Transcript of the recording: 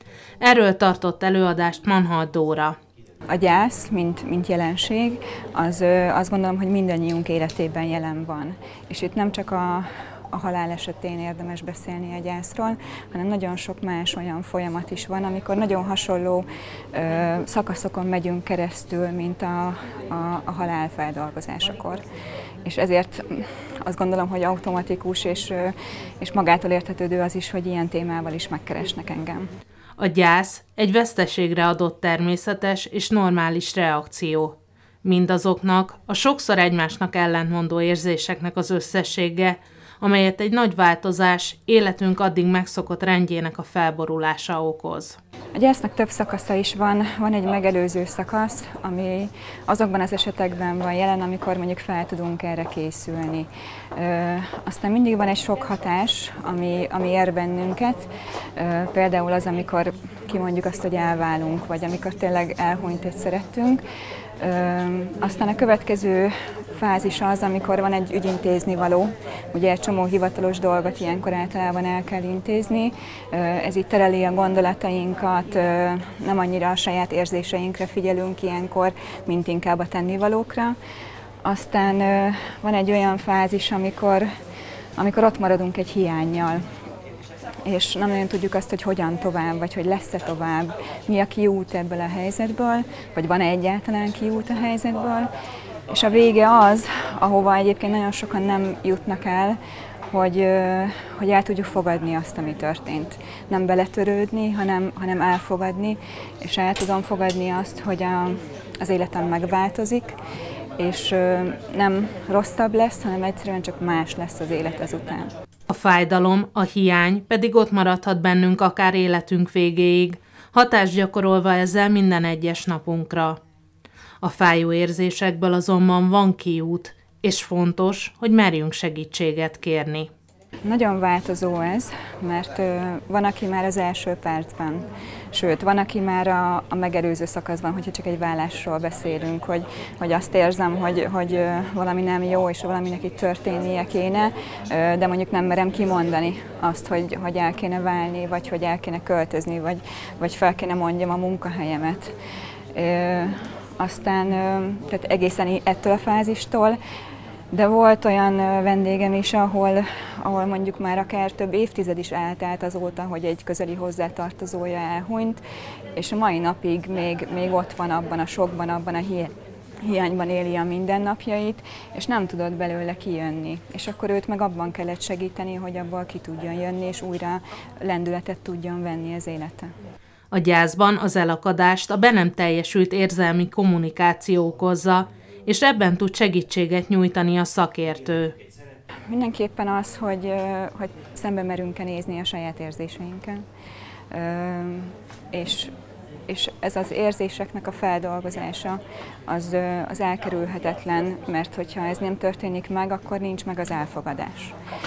Erről tartott előadást Manhal Dóra. A gyász, mint, mint jelenség, az azt gondolom, hogy mindannyiunk életében jelen van. És itt nem csak a, a halál esetén érdemes beszélni a gyászról, hanem nagyon sok más olyan folyamat is van, amikor nagyon hasonló ö, szakaszokon megyünk keresztül, mint a, a, a halál feldolgozásakor. És ezért azt gondolom, hogy automatikus és, és magától értetődő az is, hogy ilyen témával is megkeresnek engem. A gyász egy veszteségre adott természetes és normális reakció. Mindazoknak a sokszor egymásnak ellentmondó érzéseknek az összessége, amelyet egy nagy változás életünk addig megszokott rendjének a felborulása okoz. A gyásznak több szakasza is van. Van egy megelőző szakasz, ami azokban az esetekben van jelen, amikor mondjuk fel tudunk erre készülni. Ö, aztán mindig van egy sok hatás, ami, ami ér bennünket. Ö, például az, amikor kimondjuk azt, hogy elválunk, vagy amikor tényleg elhunyt egy szerettünk. Aztán a következő fázis az, amikor van egy ügyintézni való. Ugye egy csomó hivatalos dolgot ilyenkor általában el kell intézni. Ez itt tereli a gondolatainkat, nem annyira a saját érzéseinkre figyelünk ilyenkor, mint inkább a tennivalókra. Aztán van egy olyan fázis, amikor, amikor ott maradunk egy hiányjal és nem nagyon tudjuk azt, hogy hogyan tovább, vagy hogy lesz-e tovább, mi a kiút ebből a helyzetből, vagy van-e egyáltalán kiút a helyzetből. És a vége az, ahova egyébként nagyon sokan nem jutnak el, hogy, hogy el tudjuk fogadni azt, ami történt. Nem beletörődni, hanem, hanem elfogadni, és el tudom fogadni azt, hogy a, az életem megváltozik, és nem rosszabb lesz, hanem egyszerűen csak más lesz az élet ezután. A fájdalom, a hiány pedig ott maradhat bennünk akár életünk végéig, hatást gyakorolva ezzel minden egyes napunkra. A fájó érzésekből azonban van kiút, és fontos, hogy merjünk segítséget kérni. Nagyon változó ez, mert van, aki már az első percben, sőt, van, aki már a, a megerőző szakaszban, hogyha csak egy vállásról beszélünk, hogy, hogy azt érzem, hogy, hogy valami nem jó, és valaminek itt történnie kéne, de mondjuk nem merem kimondani azt, hogy, hogy el kéne válni, vagy hogy el kéne költözni, vagy, vagy fel kéne mondjam a munkahelyemet. Aztán tehát egészen ettől a fázistól de volt olyan vendégem is, ahol, ahol mondjuk már akár több évtized is eltelt azóta, hogy egy közeli hozzátartozója elhunyt, és a mai napig még, még ott van abban a sokban, abban a hi hiányban éli a mindennapjait, és nem tudott belőle kijönni. És akkor őt meg abban kellett segíteni, hogy abból ki tudjon jönni, és újra lendületet tudjon venni az élete. A gyászban az elakadást a be nem teljesült érzelmi kommunikáció okozza, és ebben tud segítséget nyújtani a szakértő. Mindenképpen az, hogy, hogy szembe merünk-e nézni a saját érzéseinkkel, és, és ez az érzéseknek a feldolgozása az, az elkerülhetetlen, mert hogyha ez nem történik meg, akkor nincs meg az elfogadás.